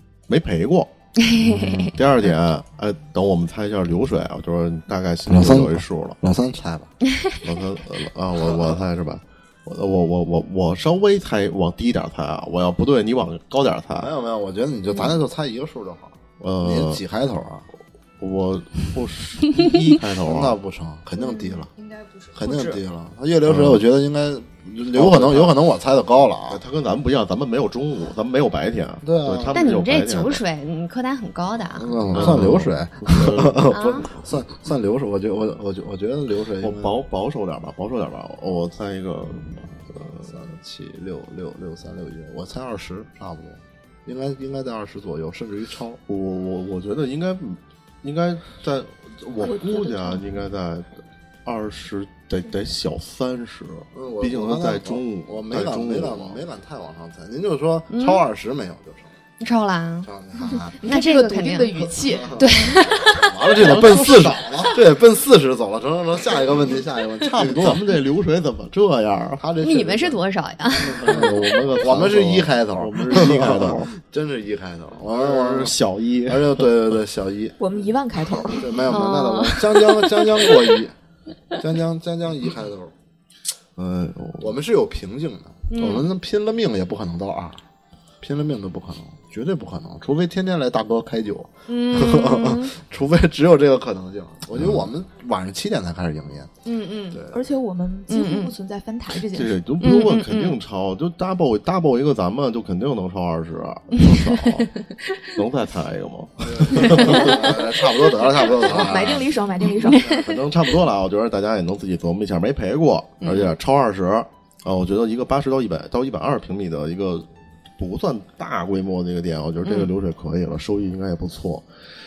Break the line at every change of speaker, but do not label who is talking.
没赔过。 嗯第二点，哎，等我们猜一下流水啊，就是大概心里就有一数了。
老三猜吧，
我猜呃啊，我我猜是吧？我我我我我稍微猜往低点儿猜啊，我要不对你往高点儿猜。
没有没有，我觉得你就咱就猜一个数就好。你
呃，
几开头啊？
我不是一开头
那
啊，
不成，肯定低了，
应该嗯不是，
肯定低了。他月流
嗯
水，我觉得应该有
哦
可能，有可能我猜的高了啊。
哎他跟咱们不一样，咱们没有中午，咱们没有白天。
对啊
他
但
们
你
有
们
白
这
天的。
酒水，你客单很高的啊。
嗯，算流水，
啊
不算算流水。我觉得我我觉我觉得流水
我
应该
哦保保守点儿吧，保守点儿吧，我我猜一个，呃
三七六六六三六一，我猜二十差不多，应该应该在二十左右，甚至于超。
我我我觉得应该应该在，我估计啊，应该在二十，得得小三十
嗯，我
毕竟
我
是
刚才
在中午，
我没
在
敢
中
没
午
敢
嘛
没敢太往上猜。您就说
嗯
超二十没有就成，
超啦，
超 你看看
那这
这
个
笃
肯
定
定
的语气，
完了这得奔四十了，这得奔四十走了。成成成，下一个问题，下一个问题，差不多。
咱们这流水怎么这样啊？
他这
你们是多少呀？
我们
我们是一开头，
我们是一开头，，
真是一开头。我是
我
我
是
是，
小一，
而且对对对，小一，
我们一万开头，
对没有没有，那
哦
倒没有，将将将将过一，将将将将一开头。
嗯，
嗯
我们是有瓶颈的，我们拼了命也不可能到二。拼了命都不可能，绝对不可能，除非天天来大哥开酒，
嗯
除非只有这个可能性。我觉得我们晚上七点才开始营 业，
嗯嗯，
而且我们几乎不存在翻台这件
这
嗯
事。
都不用问，肯定超，就 double double 一个咱们就肯定能超二十，啊 多少能再开一个吗？
呃差不多得了，差不多得了。啊
买定离手，买定 离手。
反正差不多了啊，我觉得大家也能自己琢磨一下，没赔过，而且超二十啊，我觉得一个八十到一百到一百二平米的一个不算大规模的一个店，我觉得这个流水可以了，收益应该也不错。